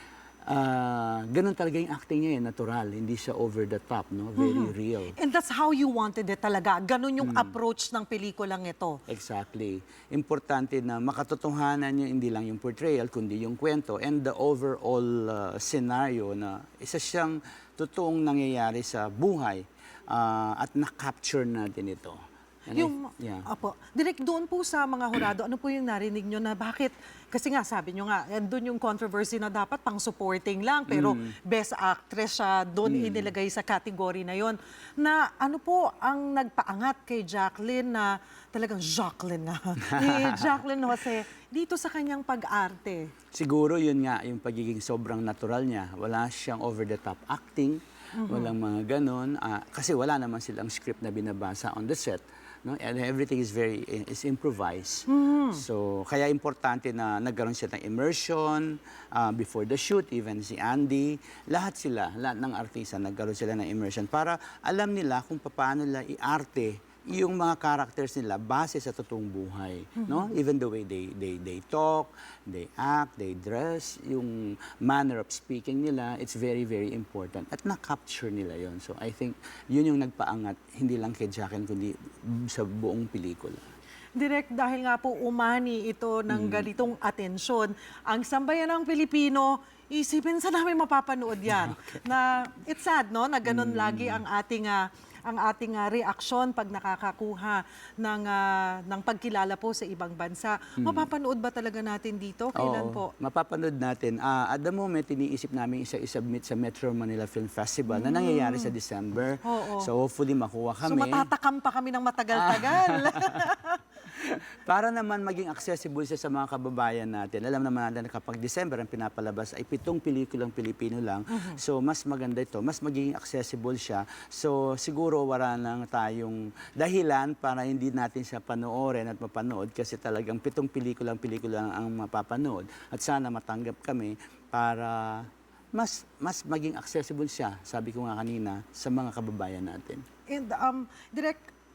ah, ganun talaga yung acting niya, eh, natural, hindi siya over the top, no, very real. And that's how you wanted it talaga. Ganun yung Hmm. approach ng pelikulang ito. Exactly. Importante na makatotohanan niya hindi lang yung portrayal, kundi yung kwento and the overall uh, scenario na isa siyang totoong nangyayari sa buhay uh, at na-capture natin ito. And I- Yung, yeah. Apo, direct doon po sa mga hurado, ano po yung narinig nyo na bakit, kasi nga sabi nyo nga, doon yung controversy na dapat pang supporting lang, pero Mm. best actress siya, doon inilagay sa category na yon Na ano po ang nagpaangat kay Jacqueline na talagang Jacqueline nga, ni Jacqueline Jose, dito sa kanyang pag-arte. Siguro yun nga, yung pagiging sobrang natural niya. Wala siyang over-the-top acting, walang mga ganon. ah, kasi wala naman silang script na binabasa on the set. No? And everything is very is improvised. So, kaya importante na nagkaroon siya ng immersion ah, before the shoot, even si Andy. Lahat sila, lahat ng artista, nagkaroon sila ng immersion para alam nila kung paano nila i-arte yung mga characters nila base sa totoong buhay, no? Even the way they they they talk, they act, they dress, yung manner of speaking nila, it's very very important at na-capture nila yon. So I think yun yung nagpaangat hindi lang kay Jacqueline kundi sa buong pelikula. Direct dahil nga po umani ito ng Mm. ganitong atensyon, ang sambayan ng Pilipino, isipin sa namin mapapanood yan. Na it's sad no na ganun Mm. lagi ang ating ah, ang ating ah, reaksyon pag nakakakuha ng ah, ng pagkilala po sa ibang bansa. Mapapanood ba talaga natin dito? Kailan. Oo, po? Mapapanood natin. Ah, at the moment, iniisip namin isa isubmit sa Metro Manila Film Festival na nangyayari sa December. Mm. Oo. So hopefully makuha So kami. matatakam pa kami ng matagal-tagal. Para naman maging accessible siya sa mga kababayan natin. Alam naman natin na kapag December ang pinapalabas ay pitong pelikulang Pilipino lang. Mhm. So mas maganda ito, mas magiging accessible siya. So siguro wala nang tayong dahilan para hindi natin siya panoorin at mapanood kasi talagang pitong pelikulang pelikula lang ang mapapanood. At sana matanggap kami para mas mas maging accessible siya, sabi ko nga kanina, sa mga kababayan natin. And um, direct,